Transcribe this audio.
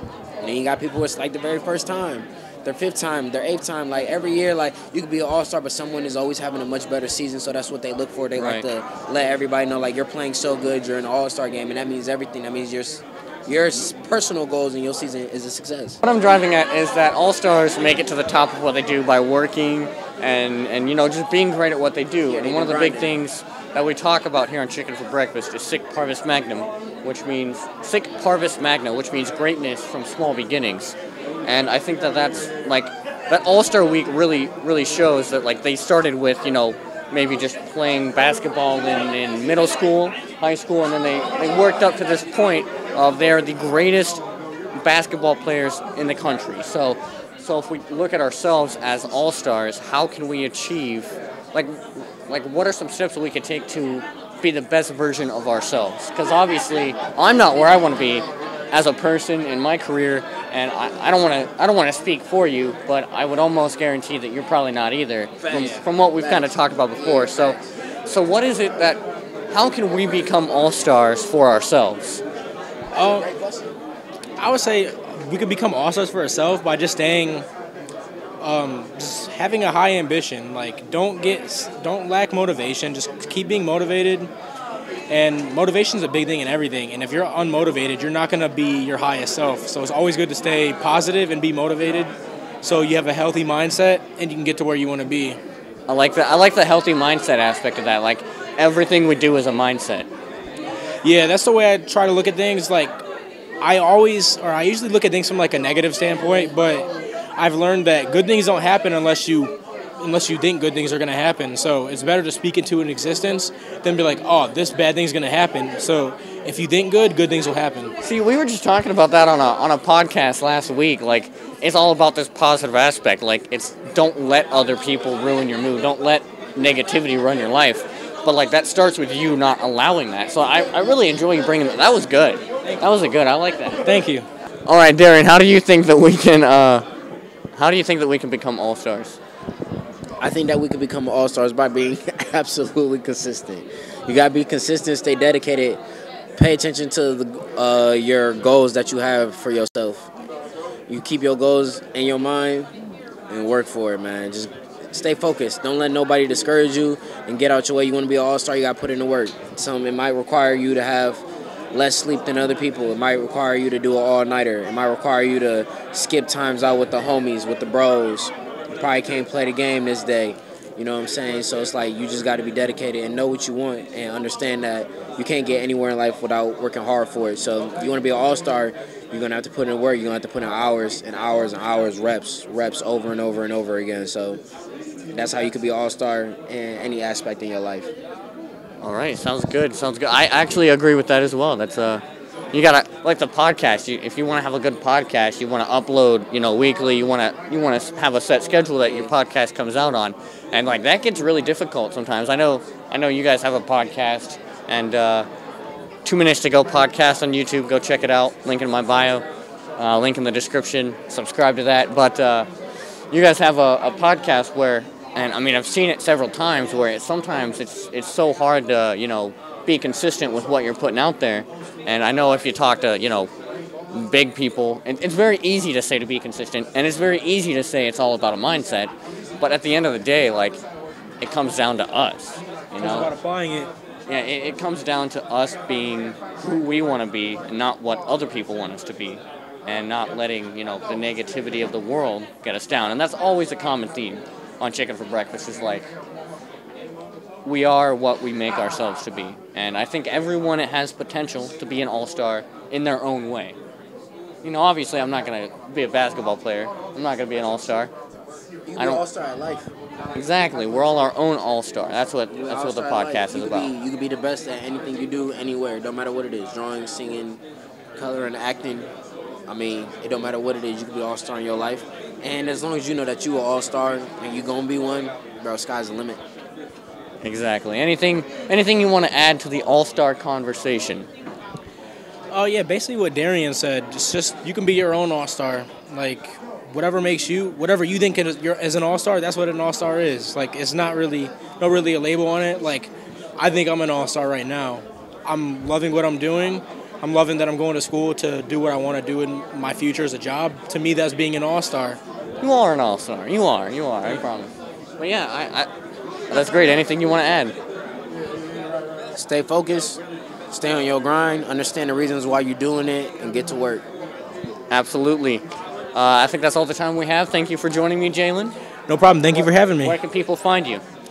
And then you got people it's like the very first time, their fifth time, their eighth time. Like every year, like you could be an all star, but someone is always having a much better season. So that's what they look for. They like to let everybody know like you're playing so good, you're in an all star game, and that means everything. That means your s- your personal goals in your season is a success. What I'm driving at is that all stars make it to the top of what they do by working and, and you know just being great at what they do. Yeah, and one of the been big things that we talk about here on Chicken for Breakfast is sic parvis magnum, which means sic parvis magna, which means greatness from small beginnings. And I think that that's like that All Star Week really really shows that like they started with you know maybe just playing basketball in, in middle school, high school, and then they, they worked up to this point of they're the greatest basketball players in the country. So, so if we look at ourselves as all stars, how can we achieve, like, like what are some steps that we could take to be the best version of ourselves? Because obviously, I'm not where I want to be as a person in my career, and I, I don't want to I don't want to speak for you, but I would almost guarantee that you're probably not either from, from what we've kind of talked about before. So, so what is it that how can we become all stars for ourselves? Um, I would say we could become all stars for ourselves by just staying, um, just having a high ambition. Like, don't get, don't lack motivation. Just keep being motivated. And motivation is a big thing in everything. And if you're unmotivated, you're not gonna be your highest self. So it's always good to stay positive and be motivated, so you have a healthy mindset and you can get to where you want to be. I like the I like the healthy mindset aspect of that. Like everything we do is a mindset. Yeah, that's the way I try to look at things. Like, I always, or I usually look at things from like a negative standpoint, but I've learned that good things don't happen unless you, unless you think good things are gonna happen. So it's better to speak into an existence than be like, oh, this bad thing's gonna happen. So if you think good, good things will happen. See, we were just talking about that on a on a podcast last week. Like it's all about this positive aspect. Like it's don't let other people ruin your mood. Don't let negativity run your life. But like that starts with you not allowing that. So I, I really enjoy you bringing that. That was good. That was a good. I like that. Thank you. All right, Darien. How do you think that we can? Uh, how do you think that we can become all stars? I think that we can become all stars by being absolutely consistent. You gotta be consistent, stay dedicated, pay attention to the uh, your goals that you have for yourself. You keep your goals in your mind and work for it, man. Just stay focused. Don't let nobody discourage you and get out your way. You want to be an all star, you gotta put in the work. Some it might require you to have less sleep than other people. It might require you to do an all nighter. It might require you to skip times out with the homies, with the bros. You probably can't play the game this day. You know what I'm saying? So it's like you just got to be dedicated and know what you want and understand that you can't get anywhere in life without working hard for it. So if you want to be an all star, you're gonna have to put in work. You're gonna have to put in hours and hours and hours, reps, reps over and over and over again. So that's how you could be all star in any aspect in your life. All right, sounds good. Sounds good. I actually agree with that as well. That's uh, you gotta like the podcast. You, if you want to have a good podcast, you want to upload, you know, weekly. You want to you want to have a set schedule that your podcast comes out on, and like that gets really difficult sometimes. I know I know you guys have a podcast, and uh, two minutes to go podcast on YouTube. Go check it out. Link in my bio. Uh, link in the description. Subscribe to that. But uh, you guys have a, a podcast where and I mean I've seen it several times where it, sometimes it's it's so hard to you know be consistent with what you're putting out there, and I know if you talk to you know big people, it, it's very easy to say to be consistent, and it's very easy to say it's all about a mindset, but at the end of the day, like it comes down to us, you know, It's applying it. yeah, it, it comes down to us being who we want to be, and not what other people want us to be, and not letting you know the negativity of the world get us down. And that's always a common theme on Chicken for Breakfast. Is like we are what we make ourselves to be, and I think everyone has potential to be an all star in their own way. You know, obviously, I'm not gonna be a basketball player. I'm not gonna be an all star. You I don't- all star at life. Exactly, we're all our own all star. That's what You that's what the all-star at life. podcast is about. Be, you could be the best at anything you do anywhere, no matter what it is. Drawing, singing, coloring, acting. I mean, it don't matter what it is. You can be all star in your life, and as long as you know that you are all star and you're gonna be one, bro, sky's the limit. Exactly. Anything anything you want to add to the all star conversation? Oh yeah, basically what Darien said. It's just you can be your own all star. Like whatever makes you, whatever you think is, you're, as an all star, that's what an all star is. Like it's not really, no really a label on it. Like I think I'm an all star right now. I'm loving what I'm doing. I'm loving that I'm going to school to do what I want to do in my future as a job. To me, that's being an all star. You are an all star. You are. You are. I promise. But yeah, I, I that's great. Anything you want to add? Stay focused, stay on your grind, understand the reasons why you're doing it, and get to work. Absolutely. Uh, I think that's all the time we have. Thank you for joining me, Jalen. No problem. Thank you for having me. Where can people find you?